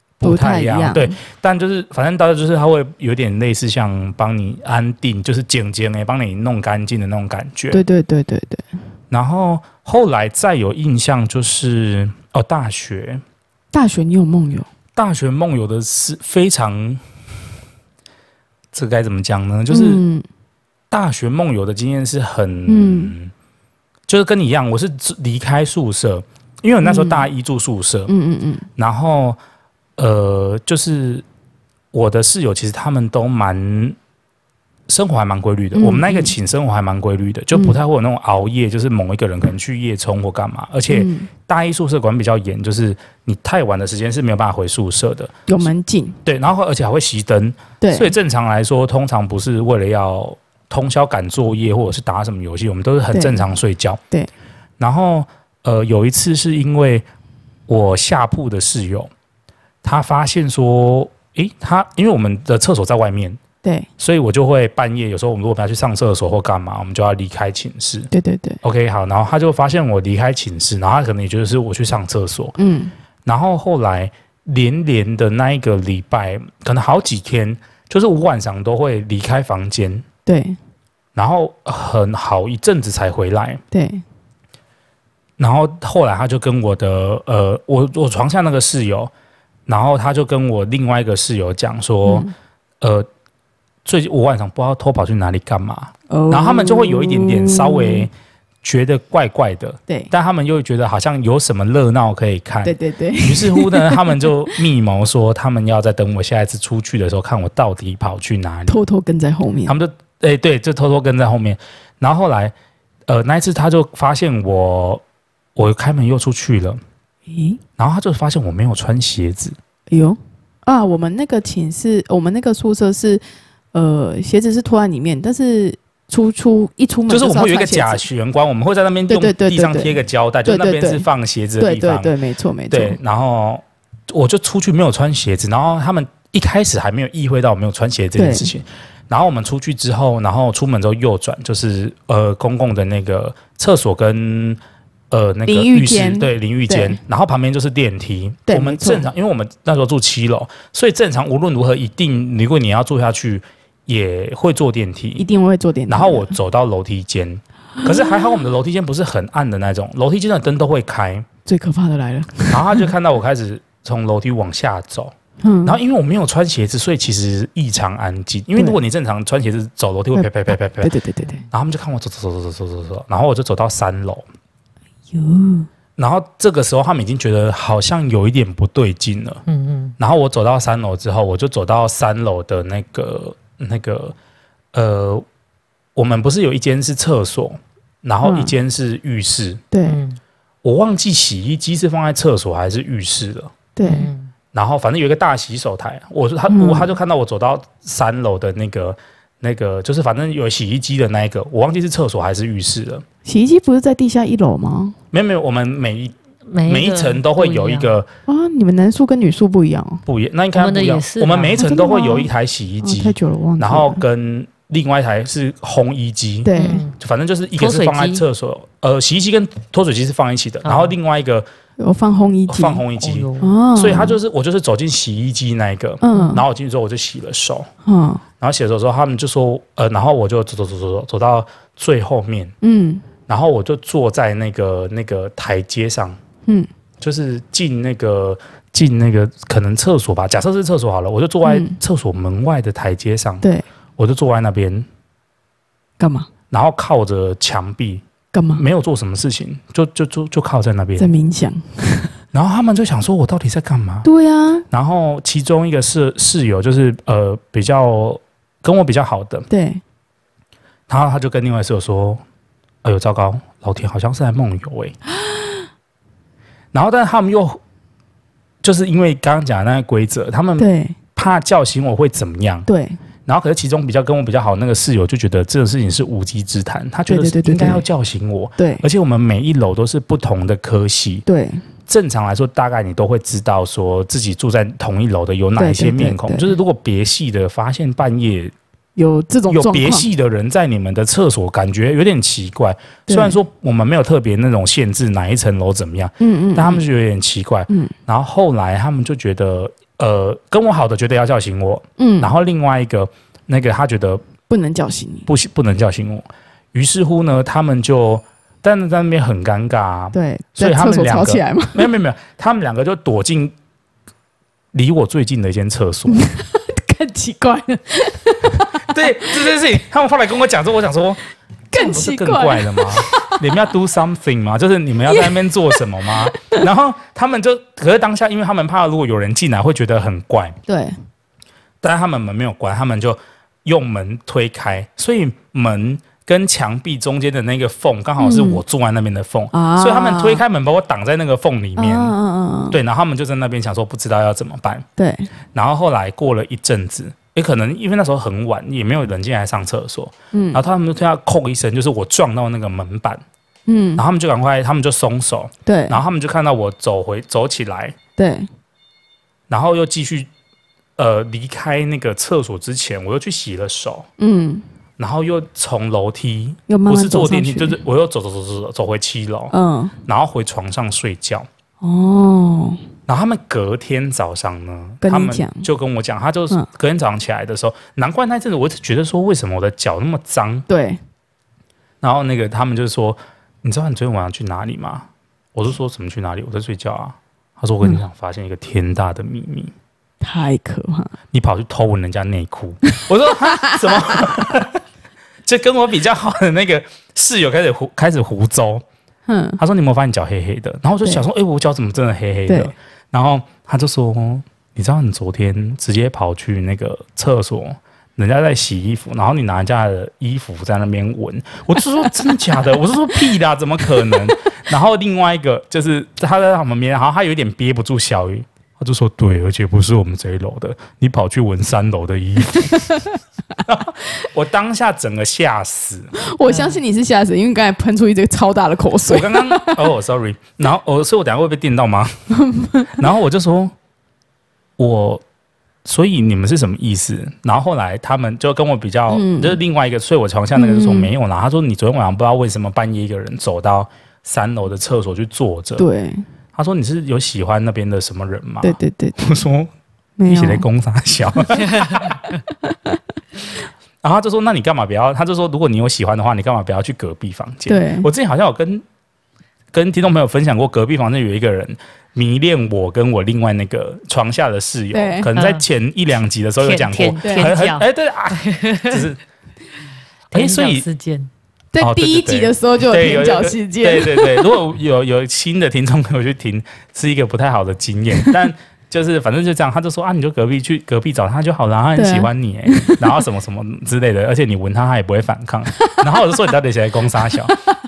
不不太太一一样，样对。但就是反正大家就是它会有点类似像帮你安定，就是剪剪诶，帮你弄干净的那种感觉。对对对对对，然后后来再有印象就是哦，大学大学你有梦游，大学梦游的是非常，这该怎么讲呢？就是。嗯大学梦游的经验是很，嗯就是跟你一样，我是离开宿舍，因为我那时候大一住宿舍，嗯嗯嗯，然后呃，就是我的室友其实他们都蛮。生活还蛮规律的，嗯我们那个寝生活还蛮规律的，就不嗯太会有那种熬夜，就是某一个人可能去夜冲或干嘛。而且嗯大一宿舍管比较严，就是你太晚的时间是没有办法回宿舍的。有门禁，对，然后而且还会熄灯，对，所以正常来说，通常不是为了要通宵赶作业或者是打什么游戏，我们都是很对正常睡觉。对然后呃，有一次是因为我下铺的室友，他发现说，诶，他因为我们的厕所在外面，对所以我就会半夜有时候我们如果要去上厕所或干嘛，我们就要离开寝室。对对对， OK，好，然后他就发现我离开寝室，然后他可能也就是我去上厕所，嗯然后后来连连的那一个礼拜，可能好几天，就是我晚上都会离开房间，对然后很好一阵子才回来。对，然后后来他就跟我的呃，我我床下那个室友，然后他就跟我另外一个室友讲说，嗯呃，最近我晚上不知道偷跑去哪里干嘛，哦然后他们就会有一点点稍微觉得怪怪的，哦对但他们又觉得好像有什么热闹可以看，对对对，于是乎呢，他们就密谋说，他们要在等我下一次出去的时候，看我到底跑去哪里。偷偷跟在后面他，们就哎、对，就偷偷跟在后面。然后后来，呃，那一次他就发现我，我开门又出去了，咦，然后他就发现我没有穿鞋子。哎呦啊，我们那个寝室，我们那个宿舍是，呃，鞋子是脱在里面，但是出出一出门就是我们要会有一个穿鞋假子，玄关，我们会在那边对用对对地上对对贴个胶带，就对那边对是对放鞋子的对地对方。对，没错没错，对，然后我就出去没有穿鞋子，然后他们一开始还没有意会到我没有穿鞋这件事情。然后我们出去之后，然后出门之后右转，就是呃公共的那个厕所跟呃那个淋浴浴室，间对淋浴间对，然后旁边就是电梯。对我们没错正常，因为我们那时候住七楼，所以正常无论如何一定，如果你要住下去，也会坐电一梯。定会做点头的。然后我走到楼梯间，可是还好我们的楼梯间不是很暗的那种，楼梯间的灯都会开。最可怕的来了，然后他就看到我开始从楼梯往下走，嗯，然后因为我没有穿鞋子，所以其实异常安静。因为如果你正常穿鞋子走楼梯，会啪啪啪啪啪。对对对对对，然后他们就看我走走走走走走走走，然后我就走到三楼。哟，然后这个时候他们已经觉得好像有一点不对劲了。嗯嗯，然后我走到三楼之后，我就走到三楼的那个那个呃，我们不是有一间是厕所，然后一嗯间是浴室。对嗯我忘记洗衣机是放在厕所还是浴室了。对，嗯然后反正有一个大洗手台，我说他、嗯我他就看到我走到三楼的那个那个，就是反正有洗衣机的那一个，我忘记是厕所还是浴室了。洗衣机不是在地下一楼吗？没有没有，我们每一每每一个层都会有不一样，个啊，你们男宿跟女宿不一样哦，不一样，那应该不一我们的样也。是我们每一啊层真都的会吗有一台洗衣哦机，太久了忘记了。然后跟另外一台是烘衣机。对嗯就反正就是一个是脱水放在机厕所，呃，洗衣机跟脱水机是放在一起的，然后哦另外一个有放烘衣机，放烘衣哦机，哟哦，所以他就是我就是走进洗衣机那一个，嗯然后我进去之后我就洗了手，嗯然后写的时候，他们就说，呃，然后我就走走走走走走到最后面，嗯然后我就坐在那个那个台阶上，嗯，就是进那个进那个可能厕所吧，假设是厕所好了，我就坐在嗯厕所门外的台阶上，对，我就坐在那边，干嘛然后靠着墙壁，干嘛没有做什么事情，就就就就靠在那边在。冥想？然后他们就想说，我到底在干嘛？对啊，然后其中一个室室友就是呃比较跟我比较好的，对，然后他就跟另外室友说：“哎呦，糟糕，老田好像是在梦游哎。” 然后，但是他们又就是因为刚刚讲的那个规则，他们对，怕叫醒我会怎么样。对，然后，可是其中比较跟我比较好那个室友就觉得这种事情是无稽之谈，他觉得对对对对应该对要叫醒我。对，而且我们每一楼都是不同的科系，对，正常来说，大概你都会知道说自己住在同一楼的有哪对一些对对面孔。对就是如果别系的发现半夜有这种有状别况，系的人在你们的厕所，感觉有点奇怪。对虽然说我们没有特别那种限制哪一层楼怎么样，嗯嗯，但他们就觉得有点奇怪。嗯然后后来他们就觉得，呃，跟我好的觉得要叫醒我，嗯，然后另外一个那个他觉得不能叫醒你，不行不能叫醒我，于是乎呢，他们就但是在那边很尴尬、啊，对，所在以他厕们所两吵个起来嘛，没有没有没有，他们两个就躲进离我最近的一间厕 所。 更奇怪了，对这件事情，他们后来跟我讲之后，我想说，这样不是奇更怪怪了 吗？你们要 do something 吗？就是你们要在那边做什么吗？ 然后他们就，可是当下，因为他们怕如果有人进来会觉得很怪，对，但是他们门没有关，他们就用门推开，所以门跟墙壁中间的那个缝刚好是我坐在那边的缝，啊所以他们推开门把我挡在那个缝里嗯面。嗯嗯嗯，对，然后他们就在那边想说不知道要怎么办，对，然后后来过了一阵子，也可能因为那时候很晚，也没有人进来上厕所，嗯然后他们就听到“扣”一声，就是我撞到那个门板，嗯然，后他们就赶快，他们就松手，对然，后他们就看到我走回走起来，对，然后又继续呃离开那个厕所之前，我又去洗了手，嗯，然然后又从楼梯，又慢不慢是走坐上电梯，去，就是我又走走走走走走回七楼，嗯，然后回床上睡觉。哦，然后他们隔天早上呢，跟你他们讲就跟我讲，他就是嗯隔天早上起来的时候，难怪那阵子我觉得说为什么我的脚那么脏，对，然后那个他们就说，你知道你昨天晚上去哪里吗？我就说什么去哪里，我在睡觉啊。他说我跟你讲，发现一个天大的秘密，太可怕了，你跑去偷闻人家内裤。 我说哈什么？ 就跟我比较好的那个室友开始胡开始胡诌，嗯，他说你有没有发现你脚黑黑的？然后我就想说，哎、我脚怎么真的黑黑的对？然后他就说，嗯你知道你昨天直接跑去那个厕所，人家在洗衣服，然后你拿人家的衣服在那边闻。我就说真的假的？我是说屁啦，怎么可 能？然后另外一个就是他在他旁边，然后他有点憋不住小雨。他就说对，而且不是我们这一楼的，你跑去闻三楼的衣服， 我当下整个吓死。我相信你是吓死，因为刚才喷出一个超大的口水我，刚刚哦，sorry，然后哦，所以我等下会被电到 吗？然后我就说，我，所以你们是什么意思？然后后来他们就跟我比较，嗯就是另外一个睡我床下那个就说嗯没有啦，他说你昨天晚上不知道为什么半夜一个人走到三楼的厕所去坐着，对，他说你是有喜欢那边的什么人吗？对对对，我说没啊一有起，在攻傻笑。 然后他就说：“那你干嘛不要？”他就说：“如果你有喜欢的话，你干嘛不要去隔壁房间？”对我之前好像有跟跟听众朋友分享过，隔壁房间有一个人迷恋我跟我另外那个床下的室友对，可能在嗯前一两集的时候有讲过舔，对舔很脚哎对 啊，就是哎舔所脚以事件，在哦对第对一对集的时候就有对有舔脚事对件，对对，如果有有新的听众朋友去听，是一个不太好的经验，但。就是反正就这样，他就说啊，你就隔壁去隔壁找他就好了，他很对啊喜欢你、欸，然后什么什么之类的，而且你闻他他也不会反抗。然后我就说你到底谁在攻杀小？